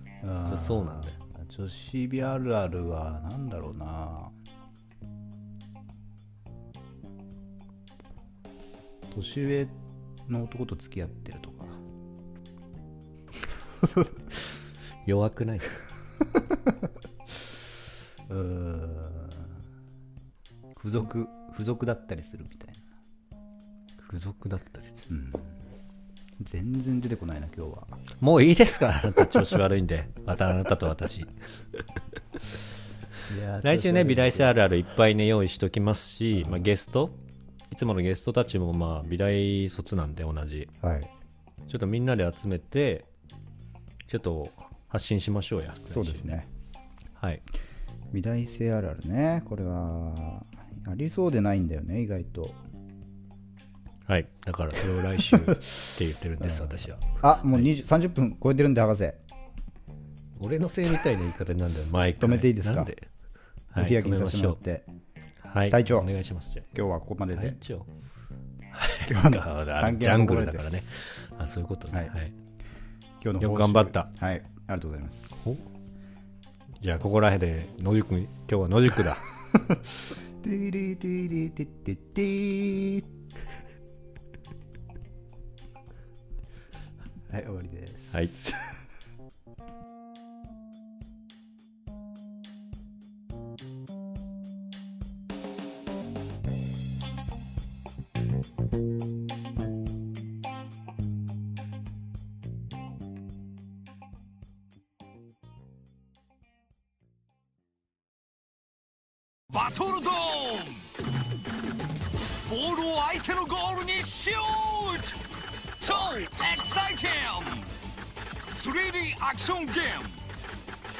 そりゃそうなんだよあー女子美あるあるはなんだろうな年上の男と付き合ってるとか弱くないうん付属付属だったりするみたいな付属だったりするうん全然出てこないな今日はもういいですから、あなた調子悪いんで。またあなたと私。来週ね、美大生あるあるいっぱいね、用意しときますし、まあ、ゲスト、いつものゲストたちも、まあ、美大卒なんで同じ。はいちょっとみんなで集めて、ちょっと発信しましょうや。そうですねはい。美大生あるあるねこれはありそうでないんだよね意外とはい。だから、それを来週って言ってるんです、私は。 あもう20 30分超えてるんで博士俺のせいみたいな言い方になんだよ、毎回。止めていいですかなんでおはい、開き止にめさませてしもらょって、う。はい。隊長お願いします。じゃあ今日はここまでで、隊長。 今日のああ探検ジャングはルこだこまからででねす。あそういうことね。ははいい。今日のよく報酬頑張ったはいありがとうございますおじゃあ、ここら辺で、野宿に、今日は野宿だ。ティリティリティティティはい終わりですはい。バトルドーンボールを相手のゴールにシュート超エキサイティング 3D アクションゲーム